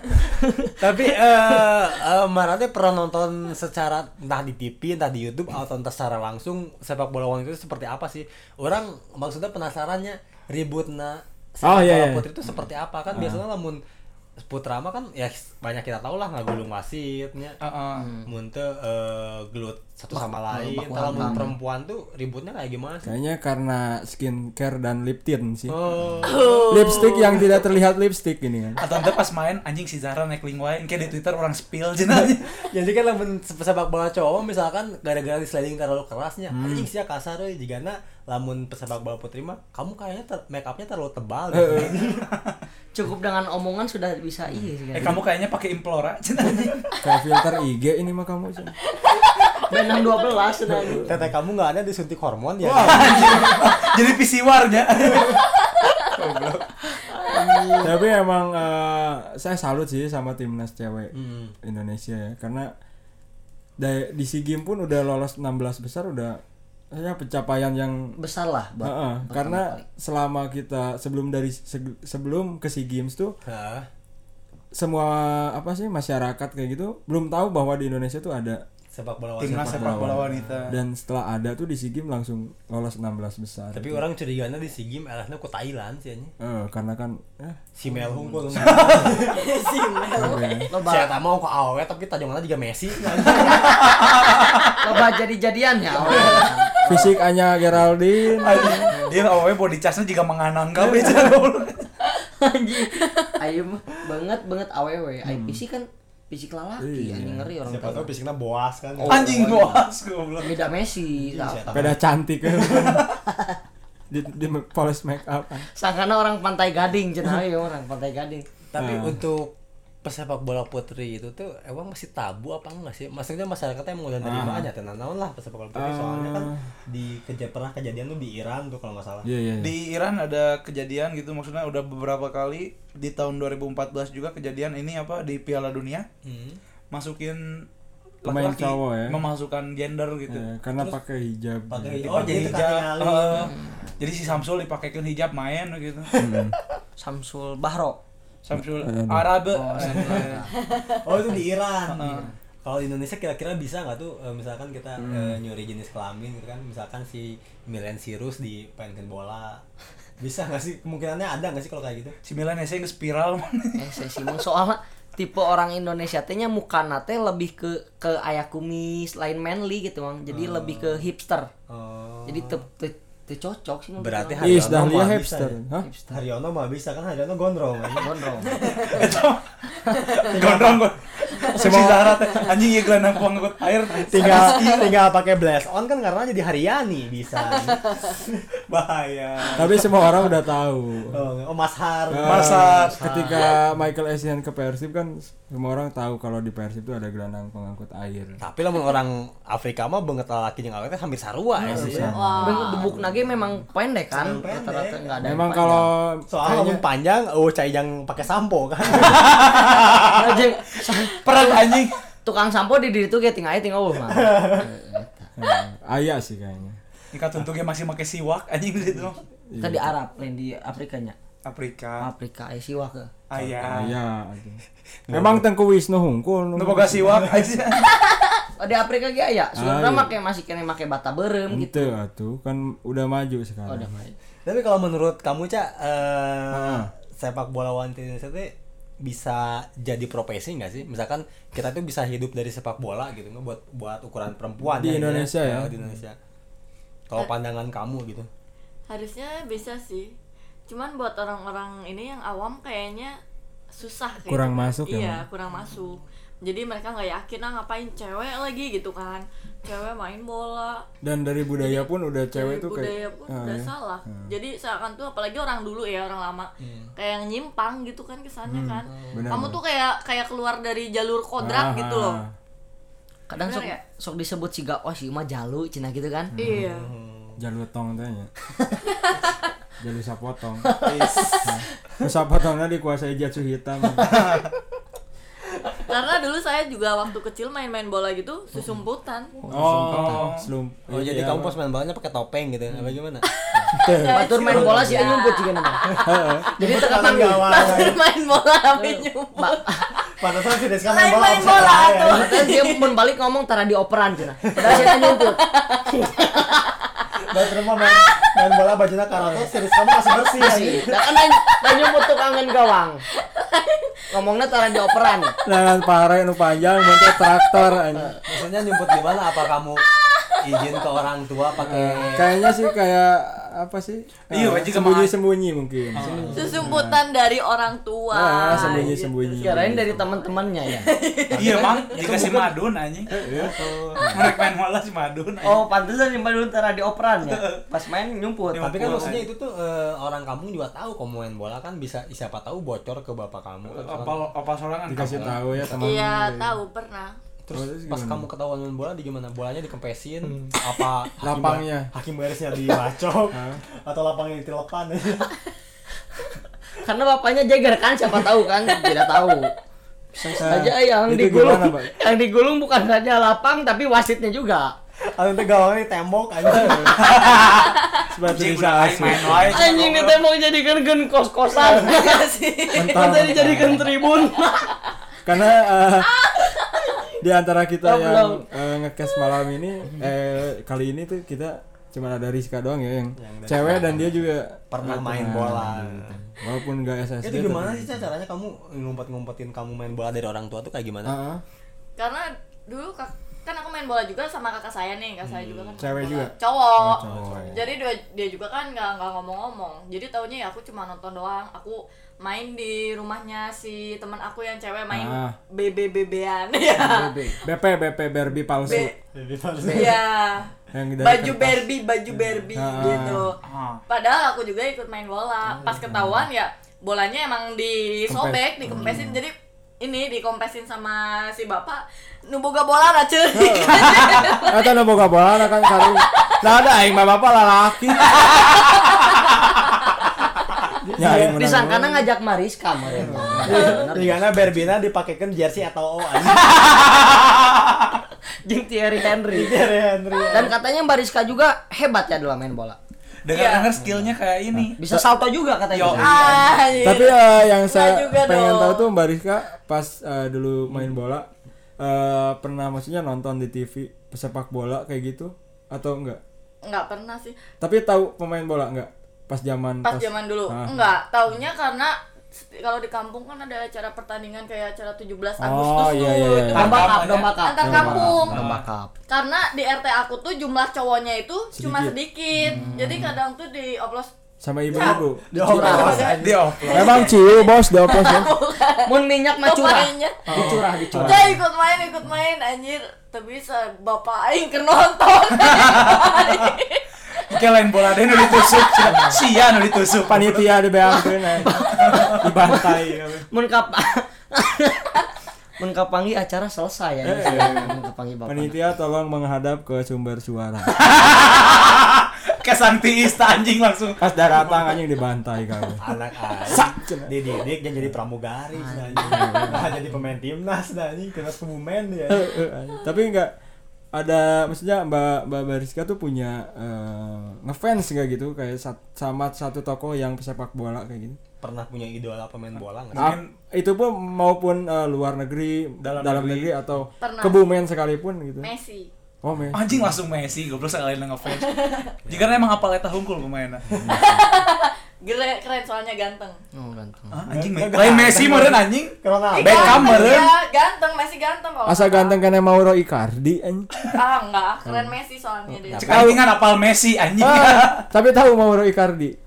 tapi eh eh, Mara teh pernah nonton secara entah di TV entah di YouTube atau entah secara langsung sepak bola wanita itu seperti apa sih orang maksudnya penasarannya ributna Oh, sepak iya, bola iya. Ah. putri itu seperti apa kan biasanya lamun Putrama kan ya banyak kita tahu lah ngagulung wasitnya. Heeh. Munte eh, gelut satu sama lain. Kalau mun perempuan tuh ributnya kayak gimana sih? Kayaknya karena skincare dan lip tint sih. Oh, Lipstick yang tidak terlihat lipstick ini kan. Atau nanti pas main anjing si Zara naik lingwain kayak di Twitter orang spill jenanya. jadi kan lamun sepak bola cowok misalkan gara-gara di sliding terlalu kerasnya, anjing sih ya, kasar euy jigana lamun pesepak bola putri mah kamu kayaknya ter- make upnya terlalu tebal gitu. Cukup dengan omongan sudah bisa iya sih. eh kamu kayaknya pakai implora jenanya. Kayak filter IG ini mah kamu. Cen. Benang 12 sudah. Teteh kamu nggak ada disuntik hormon ya? Jadi pisiwarnya. Tapi emang eh, saya salut sih sama timnas cewek Hmm. Indonesia ya karena da- di SEA Games pun udah lolos 16 besar udah ya pencapaian yang Besar lah, Bang. Heeh, karena selama kita sebelum dari seg- sebelum ke SEA Games tuh Hah? semua apa sih masyarakat kayak gitu belum tahu bahwa di Indonesia tuh ada Sepak bola wanita. Timnas sepak bola wanita. dan setelah ada tuh di SEA Games langsung lolos 16 besar. Tapi orang curiganya di SEA Games elahnya ku Thailand sih anjing. Hmm. Eh, karena kan eh, Si Mel hukum. iya. Loba, Saya tak mau ke awe tapi tajamnya juga Messi. loba jadi-jadian ya. awalnya. fisik hanya Geraldine. Dia awalnya body charge-nya juga menganang kabeh Anjing. Ayo mah banget banget awewe. Ayo fisik kan fisik lalaki Iya. anjing ngeri orang Siapa tua. tahu fisiknya boas kan. Anjing goas goblok. Beda Messi. Iya, Beda cantik kan. di, di polis make up. Sangkana orang Pantai Gading cenah ya orang Pantai Gading. Tapi untuk pesepak bola putri itu tuh emang masih tabu apa enggak sih? Maksudnya masyarakatnya emang udah nerima aja tenan naon lah pesepak bola putri soalnya kan di keja pernah kejadian tuh di Iran tuh kalau nggak salah. Iya, iya. iya. Di Iran ada kejadian gitu maksudnya udah beberapa kali di tahun 2014 juga kejadian ini apa di Piala Dunia. Hmm. Masukin Pemain laki-laki, cowok ya. memasukkan gender gitu. Eh, karena pakai hijab. Iya. Pakai hijab. Oh, jadi Itu hijab. kardinali. eh, jadi si Samsul dipakaikan hijab main gitu. Hmm. Samsul Bahro. Samsul Iya, Iya. Arabe. Oh itu di Iran. Kalau di Indonesia kira-kira bisa nggak tuh eh, misalkan kita eh, nyuri jenis kelamin gitu kan misalkan si Milen Sirus di pengen bola bisa nggak sih kemungkinannya ada nggak sih kalau kayak gitu? si Milan ya saya spiral. Eh saya Simon soalnya tipe orang Indonesia teh nya mukana teh lebih ke ke ayah kumis lain manly gitu mang. Jadi lebih ke hipster. Oh. Jadi te, te- te cocok sih menurut Berarti orang. Haryono Is Dahlia mah bisa hipster. ya? Hah? hipster. Haryono mah bisa kan Haryono gondrong. kan? Gondrong. Gondrong gue. Si Zahra teh anjing ya gelandang puang ikut air. tinggal tinggal pakai blast on kan karena jadi Haryani bisa. Bahaya. Tapi semua orang udah tahu. Oh, oh, Mas Har. Eh, Mas ketika Michael Essien ke Persib kan semua orang tahu kalau di Persib itu ada gelandang pengangkut air. Tapi lah mun orang Afrika mah banget laki yang awetnya hampir sarua Iya, ya sih. Wow. Bubuk nage memang pendek kan, rata-rata nggak ada. yang Memang panjang. kalau Soalnya lamun panjang, oh cai yang pakai sampo kan. Ah, jeung Perang anjing. tukang sampo di ditu ge ting aya ting eueuh mah. Iya. eh, ayah sih kayaknya. Ika tuntungnya masih pakai siwak anjing gitu. di Iya. situ. Kita di Arab, lain di Afrika nya. Afrika. Afrika aya siwa ke. Ayah. Ayah. aja. Iya, Memang Tengku Wisnu hungkul. nu- Nu boga siwak aja. Oh, di Afrika ge aya. Ah, Sudah iya. Hmm. mah kayak masih kene make bata beureum gitu. Ente atuh kan udah maju sekarang. Udah mah. Tapi kalau menurut kamu Ca, eh, Heeh. sepak bola wanita Indonesia tuh bisa jadi profesi nggak sih? Misalkan kita tuh bisa hidup dari sepak bola gitu nggak buat buat ukuran perempuan Di ya, Indonesia ya? Eh. Di Indonesia. Kalau pandangan kamu gitu. Harusnya bisa sih. Cuman buat orang-orang ini yang awam kayaknya susah kayak Kurang gitu. masuk ya, Iya, Mak? kurang masuk. Jadi mereka nggak yakin ah ngapain cewek lagi gitu kan. Cewek main bola. Dan dari budaya pun udah cewek Dari tuh budaya kayak pun Ah, udah ya. salah. Jadi seakan tuh apalagi orang dulu ya, orang lama. Kayak yang nyimpang gitu kan kesannya kan. Hmm. benar, Kamu tuh kayak kayak keluar dari jalur Ah, kodrat gitu loh. ah. Kadang Bener sok ya? sok disebut siga oh si mah jalu cina gitu Hmm. kan. Iya. Jalur tong tanya. Jalur sapotong. Nah, sapotongnya dikuasai jatuh hitam. Karena dulu saya juga waktu kecil main-main bola gitu susumputan. Oh, selum. Oh jadi kamu pas main bolanya pakai topeng gitu? Hmm. Apa gimana? Batur main bola Iya, sih nyumput juga namanya. Jadi terkadang Pasir main bola tapi nyumput. Pantesan sih Deska Main main bola ya. tuh. gitu. Makanya dia pun balik ngomong tara dioperan cenah. Padahal saya nyumput. Dari rumah main, main bola bajina karate, serius kamu masih bersih ya ini. Nah, kan nanya, nanya butuh kangen gawang. Ngomongnya tara dioperan. Dengan pare nu panjang bentuk traktor anjing. Maksudnya nyumput di mana? Apa kamu izin ke orang tua pakai Kayaknya sih kayak apa sih? Eh, Iya, wajib sama- sembunyi-sembunyi mungkin. Susumputan dari orang tua. Ah, sembunyi-sembunyi. Kirain dari teman-temannya ya. Iya mang, dikasih madun anjing. Mereka main bola si madun. anjing. Oh, pantesan yang baru tara dioperan ya. Pas main nyumput. tapi kan maksudnya itu tuh eh, orang kampung juga tahu kamu main bola kan bisa siapa tahu bocor ke bapak kamu kan. Apa apa sorangan? Dikasih kamu. tahu ya teman. Iya, tahu pernah. terus Hmm. Terus pas gimana? kamu ketahuan main bola di gimana bolanya dikempesin apa hakim Lapangnya. ba- hakim barisnya dibacok atau lapangnya ditilepan Karena bapaknya jagar kan siapa tahu kan? Tidak tahu. Bisa saja yang itu digulung. gimana, Pak? yang digulung bukan saja lapang tapi wasitnya juga. atau nanti gawangnya di tembok aja Sebab Anjing bisa udah aing asli. main wae. Anjing di tembok jadikan gen kos-kosan. Kan tadi jadikan tribun. Karena eh, di antara kita Oh, yang belum. eh, ngecast malam ini eh kali ini tuh kita cuma ada Rizka doang ya yang, cewek dan dia juga pernah main bola walaupun nggak SSD. itu gimana tetap- sih Ca, caranya kamu ngumpet-ngumpetin kamu main bola dari orang tua tuh kayak gimana Ah, ah. Karena dulu kak- kan aku main bola juga sama kakak saya nih, kakak saya juga kan. main Cewek bola. juga? Cowok. iya. cowok. Jadi dia, dia juga kan nggak nggak ngomong-ngomong. Jadi taunya ya aku cuma nonton doang. Aku main di rumahnya si teman aku yang cewek main Ah. BBBB-an ya. BP BP Barbie palsu B- Jadi pas- Ya. Iya. yang dari Baju kertas. Barbie, baju Barbie Ah. gitu. Ah. Padahal aku juga ikut main bola. Pas iya. ketahuan ya bolanya emang Hmm. disobek, dikempesin. Jadi ini dikompesin sama si bapak nuboga bola racun. iya. Eta nu Ah, boga bola kan sarung. Nah ada aing mah bapak lalaki. ya aing menang. Disangkana ngajak Mariska kemarin. Bener. Di mana Iya, Berbina dipakaikan jersey atau O Jeung Thierry Henry. Iya, Henry. Dan katanya Mariska juga hebat ya dalam main bola. Dengar dengar skillnya kayak ini. Bisa salto juga katanya. Yo. Bisa. Ah, iya. Tapi eh, yang saya juga pengen dong. tahu tuh Mbak Rizka pas eh, dulu main bola eh, pernah maksudnya nonton di TV pesepak bola kayak gitu atau enggak? nggak pernah sih. Tapi tahu pemain bola enggak? Pas zaman Pas zaman dulu Ah. nggak. Taunya karena seti- kalau di kampung kan ada acara pertandingan kayak acara 17 Oh, Agustus gitu. tuh. iya, iya, Itu iya. Domba antar- cup, domba cup. antar kampung. Domba cup. Karena di RT aku tuh jumlah cowoknya itu cuma sedikit. Hmm. Jadi kadang tuh dioplos sama ibu-ibu. Dioplos. Dia off. Memang ciu bos dioplos ya. Mun minyak mah curah. Pemainnya. Oh. Dicurah, dicurah. Udah ikut main, ikut main anjir. Tapi sa- bapak aing ke nonton. Oke lain bola deh nu ditusuk. Sia nu ditusuk. Panitia di beangkeun aing. dibantai. Mun kap Mun kapangi acara selesai ya. Mun kapangi bapak. Panitia tolong menghadap ke sumber suara. Kesan tiista anjing langsung. Pas daratang anjing dibantai kamu. Anak aja. Dididik yang jadi pramugari nah, nah, jadi pemain timnas nah ini timnas kebumen ya. Eh, eh, anjing. Tapi enggak ada maksudnya Mbak Mbak Bariska tuh punya eh, ngefans enggak gitu kayak sat- sama satu tokoh yang pesepak bola kayak gitu. Pernah punya idola pemain bola nggak? Nah, itu pun maupun eh, luar negeri, dalam, negeri. atau Pernah. kebumen sekalipun gitu. Messi. Oh, men. Anjing langsung Messi, goblok sekali nang ngefans. Jika emang apa leta hungkul pemainnya. Gere, keren soalnya ganteng. Oh, ganteng. Ah, anjing Me- lain Messi meureun anjing. Ah, Karena Eh, ganteng Beckham meren. ya, ganteng, Messi ganteng kalau. Asa nggak ganteng Hmm. kena Mauro Icardi anjing. salah. Ah, enggak, keren Messi soalnya dia. Cek aing kan apal Messi anjing. Iya. Ah, tapi tahu Mauro Icardi.